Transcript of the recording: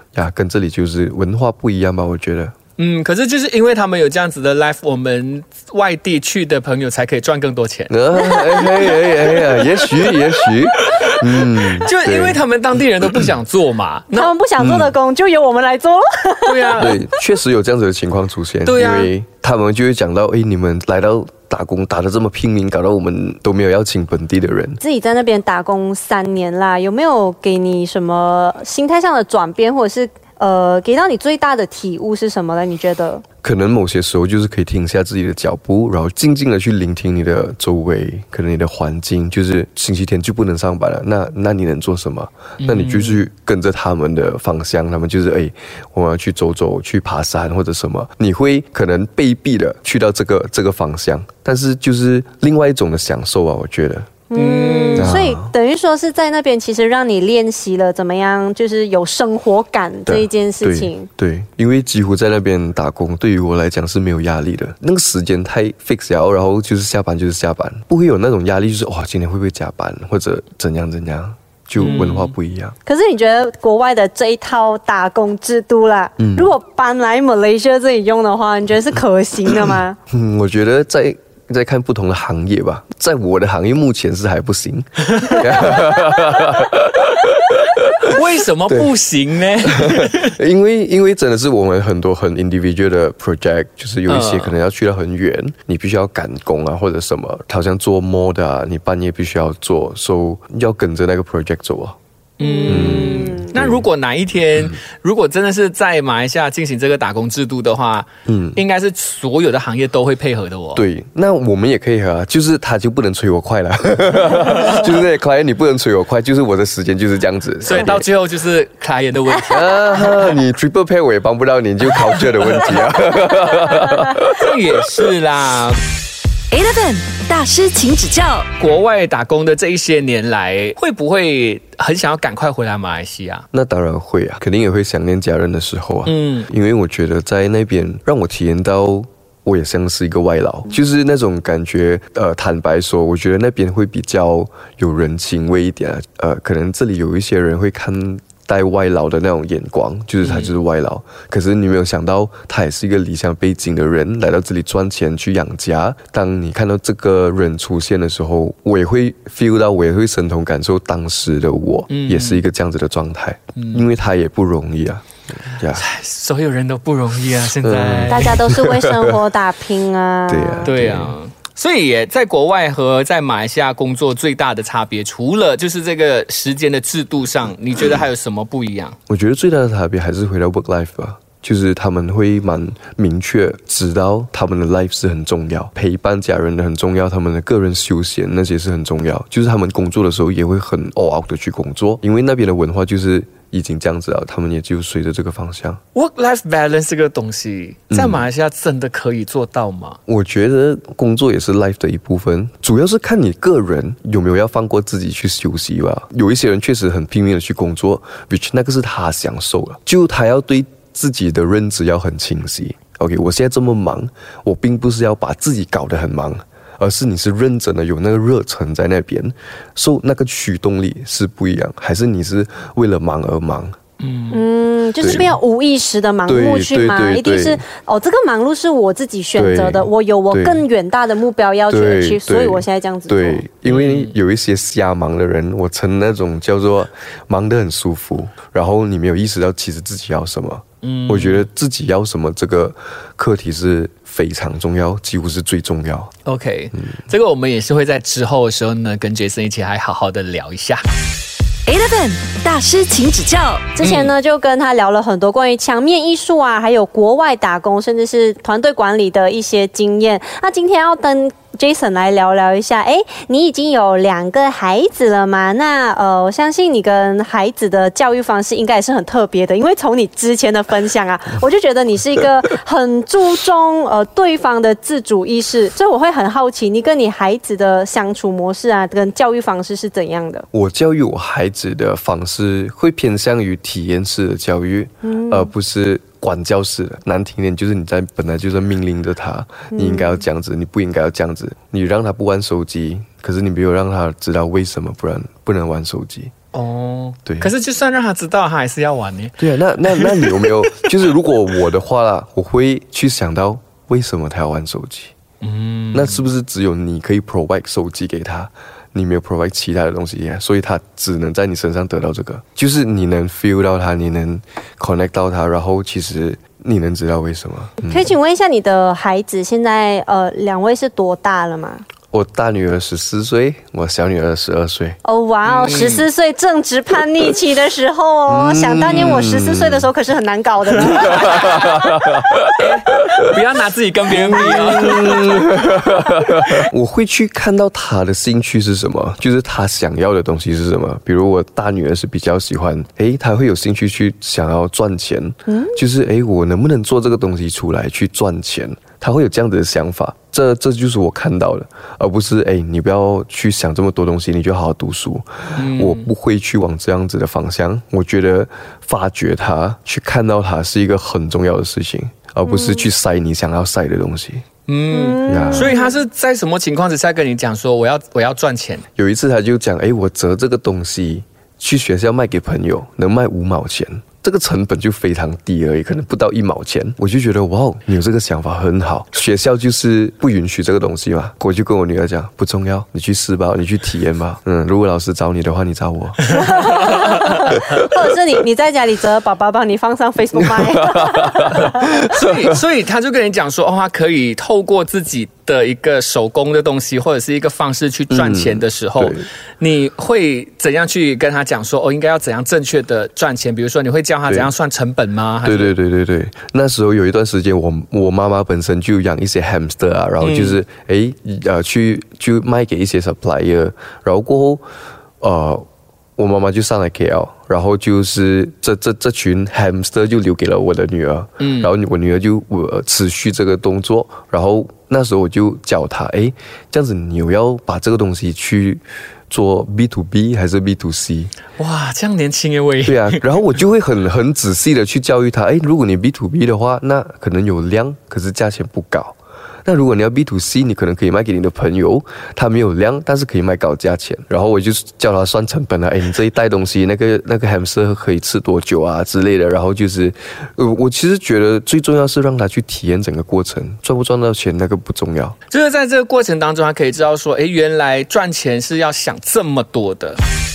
呀，跟这里就是文化不一样吧，我觉得。嗯，可是就是因为他们有这样子的 life，我们外地去的朋友才可以赚更多钱。啊，哎哎哎呀，也许也许，嗯，就因为他们当地人都不想做嘛，他们不想做的工就由我们来做。对呀，对，确实有这样子的情况出现。对呀，因为他们就会讲到，哎，你们来到打工打得这么拼命，搞到我们都没有邀请本地的人。自己在那边打工三年啦，有没有给你什么心态上的转变，或者是？呃，给到你最大的体悟是什么呢？你觉得？可能某些时候就是可以停下自己的脚步，然后静静的去聆听你的周围，可能你的环境。就是星期天就不能上班了，那那你能做什么？那你就去跟着他们的方向，他们就是哎，我要去走走，去爬山或者什么。你会可能被逼的去到这个这个方向，但是就是另外一种的享受啊，我觉得。嗯，所以等于说是在那边，其实让你练习了怎么样，就是有生活感这一件事情。对，因为几乎在那边打工，对于我来讲是没有压力的。那个时间太 fix 了，然后就是下班就是下班，不会有那种压力，就是哇，今天会不会加班或者怎样怎样，就文化不一样。可是你觉得国外的这一套打工制度啦，如果搬来马来西亚这里用的话，你觉得是可行的吗？嗯，我觉得在。在看不同的行业吧，在我的行业目前是还不行。为什么不行呢？因为因为真的是我们很多很 individual 的 project，就是有一些可能要去到很远，你必须要赶工啊，或者什么，好像做 mod 啊，你半夜必须要做，所以要跟着那个 project 走啊。嗯，那如果哪一天，如果真的是在马来西亚进行这个打工制度的话，嗯，应该是所有的行业都会配合的哦。对，那我们也可以啊，就是他就不能催我快了，就是那些 client 你不能催我快，就是我的时间就是这样子，所以到最后就是 client 的问题。啊，你 triple pay 我也帮不到你，就 culture 的问题啊，这也是啦。Eleven 大师，请指教。国外打工的这一些年来，会不会很想要赶快回来马来西亚？那当然会啊，肯定也会想念家人的时候啊。嗯，因为我觉得在那边让我体验到，我也像是一个外劳，就是那种感觉。呃，坦白说，我觉得那边会比较有人情味一点。呃，可能这里有一些人会看。带外劳的那种眼光，就是他就是外劳。可是你没有想到，他也是一个理想背景的人，来到这里赚钱去养家。当你看到这个人出现的时候，我也会 feel 到，我也会身同感受当时的我，也是一个这样子的状态。嗯因为他也不容易啊，呀，所有人都不容易啊，现在大家都是为生活打拼啊，对呀，对呀。所以，也在国外和在马来西亚工作最大的差别，除了就是这个时间的制度上，你觉得还有什么不一样？我觉得最大的差别还是回到 work life 吧，就是他们会蛮明确知道他们的 life 是很重要，陪伴家人的很重要，他们的个人休闲那些是很重要。就是他们工作的时候也会很 all out 的去工作，因为那边的文化就是已经这样子了，他们也就随着这个方向。Work-life balance 这个东西，在马来西亚真的可以做到吗？我觉得工作也是 life 的一部分，主要是看你个人有没有要放过自己去休息吧。有一些人确实很拼命的去工作，which 那个是他享受了，就他要对自己的认知要很清晰。OK，我现在这么忙，我并不是要把自己搞得很忙。而是你是认真的，有那个热忱在那边，受那个驱动力是不一样，还是你是为了忙而忙？嗯嗯，就是不要无意识的盲目去忙，一定是哦，这个忙碌是我自己选择的，我有我更远大的目标要去，所以我现在这样子做。对，因为有一些瞎忙的人，我称那种叫做忙得很舒服，然后你没有意识到其实自己要什么。嗯，我觉得自己要什么这个课题是。非常重要，几乎是最重要。OK，这个我们也是会在之后的时候呢，跟杰森一起还好好的聊一下。Eleven 大师，请指教。之前呢，就跟他聊了很多关于墙面艺术啊，还有国外打工，甚至是团队管理的一些经验。那今天要跟 Jason 来聊聊一下，哎，你已经有两个孩子了吗？那呃，我相信你跟孩子的教育方式应该也是很特别的，因为从你之前的分享啊，我就觉得你是一个很注重呃对方的自主意识，所以我会很好奇，你跟你孩子的相处模式啊，跟教育方式是怎样的？我教育我孩子的方式会偏向于体验式的教育，而不是。管教式的，难听点就是你在本来就是命令着他，你应该要这样子，你不应该要这样子。你让他不玩手机，可是你没有让他知道为什么不然不能玩手机。哦，对。可是就算让他知道，他还是要玩呢。对啊，那那那你有没有？就是如果我的话啦，我会去想到为什么他要玩手机。嗯，那是不是只有你可以 provide 手机给他？你没有 provide 其他的东西，所以他只能在你身上得到这个，就是你能 feel 到他，你能 connect 到他，然后其实你能知道为什么。可以请问一下，你的孩子现在呃两位是多大了吗？我大女儿十四岁，我小女儿十二岁。哦，哇哦，十四岁正值叛逆期的时候哦。想当年我十四岁的时候可是很难搞的。不要拿自己跟别人比哦。我会去看到他的兴趣是什么，就是他想要的东西是什么。比如我大女儿是比较喜欢，哎，她会有兴趣去想要赚钱。嗯，就是哎，我能不能做这个东西出来去赚钱？他会有这样子的想法，这这就是我看到的，而不是哎，你不要去想这么多东西，你就好好读书。我不会去往这样子的方向。我觉得发掘他，去看到他是一个很重要的事情，而不是去塞你想要塞的东西。嗯，所以他是在什么情况之下跟你讲说我要我要赚钱？有一次他就讲，哎，我折这个东西去学校卖给朋友，能卖五毛钱。这个成本就非常低而已，可能不到一毛钱，我就觉得哇，你有这个想法很好。学校就是不允许这个东西嘛，我就跟我女儿讲，不重要，你去试吧，你去体验吧。嗯，如果老师找你的话，你找我。或者是你你在家里折宝宝，帮你放上 Facebook 卖。所以所以他就跟你讲说，哦，他可以透过自己的一个手工的东西，或者是一个方式去赚钱的时候，你会怎样去跟他讲说，哦，应该要怎样正确的赚钱？比如说，你会教。他怎样算成本吗？对对对对对，那时候有一段时间，我我妈妈本身就养一些 hamster 啊，然后就是哎呃去就卖给一些 supplier，然后过后呃我妈妈就上来 KL，然后就是这这这群 hamster 就留给了我的女儿，嗯，然后我女儿就我持续这个动作，然后那时候我就教他，哎，这样子你有要把这个东西去。做 B to B 还是 B to C？哇，这样年轻诶喂！对啊，然后我就会很很仔细的去教育他。哎，如果你 B to B 的话，那可能有量，可是价钱不高。那如果你要 B to C，你可能可以卖给你的朋友，他没有量，但是可以卖高价钱。然后我就叫他算成本了。哎，你这一袋东西，那个那个 hamster 可以吃多久啊之类的。然后就是，呃，我其实觉得最重要是让他去体验整个过程，赚不赚到钱那个不重要。就是在这个过程当中，他可以知道说，哎，原来赚钱是要想这么多的。